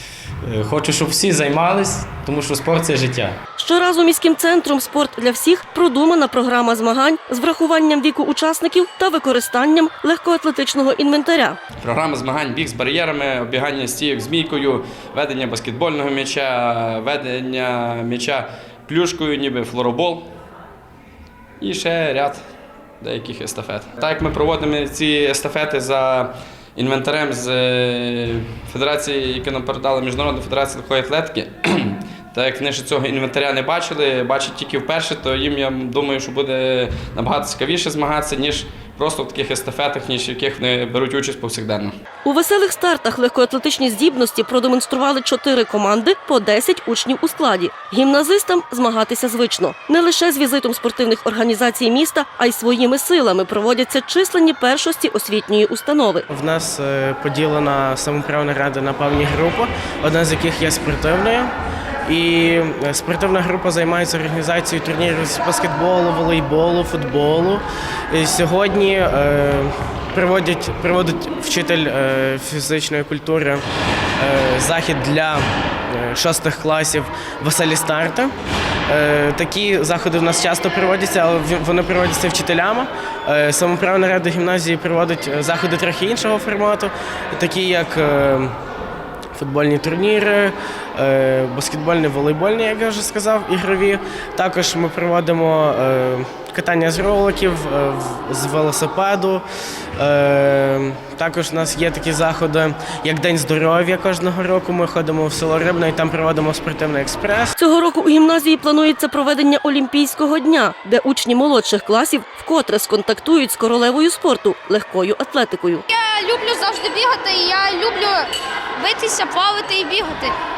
е, хочу, щоб всі займались, тому що спорт це життя. Щоразу міським центром спорт для всіх продумана програма змагань з врахуванням віку учасників та використанням легкоатлетичного інвентаря. Програма змагань біг з бар'єрами, оббігання стійок з мійкою, ведення баскетбольного м'яча, ведення м'яча плюшкою, ніби флоробол. І ще ряд деяких естафет. Так як ми проводимо ці естафети за інвентарем з е, федерації, яку нам передала Міжнародна федерація легкої атлетики. Так як вони ще цього інвентаря не бачили, бачать тільки вперше, то їм я думаю, що буде набагато цікавіше змагатися, ніж просто в таких естафетах, ніж в яких вони беруть участь повсякденно. У веселих стартах легкоатлетичні здібності продемонстрували чотири команди по 10 учнів у складі. Гімназистам змагатися звично не лише з візитом спортивних організацій міста, а й своїми силами проводяться численні першості освітньої установи. В нас е, поділена самоправна рада на певні групи, одна з яких є спортивною. І е, спортивна група займається організацією турнірів з баскетболу, волейболу, футболу. І сьогодні е, проводять, проводить вчитель е, фізичної культури е, захід для е, шостих класів веселі старти. Е, Такі заходи в нас часто проводяться, але вони проводяться вчителями. Е, Самоправна рада гімназії проводить е, заходи трохи іншого формату, такі як е, футбольні турніри, е, баскетбольні, волейбольні, як я вже сказав, ігрові. Також ми проводимо е, катання з роликів, е, в- з велосипеду. Також у нас є такі заходи, як День здоров'я кожного року. Ми ходимо в село Рибне і там проводимо спортивний експрес. Цього року у гімназії планується проведення Олімпійського дня, де учні молодших класів вкотре сконтактують з королевою спорту легкою атлетикою. Я люблю завжди бігати, і я люблю битися, плавати і бігати.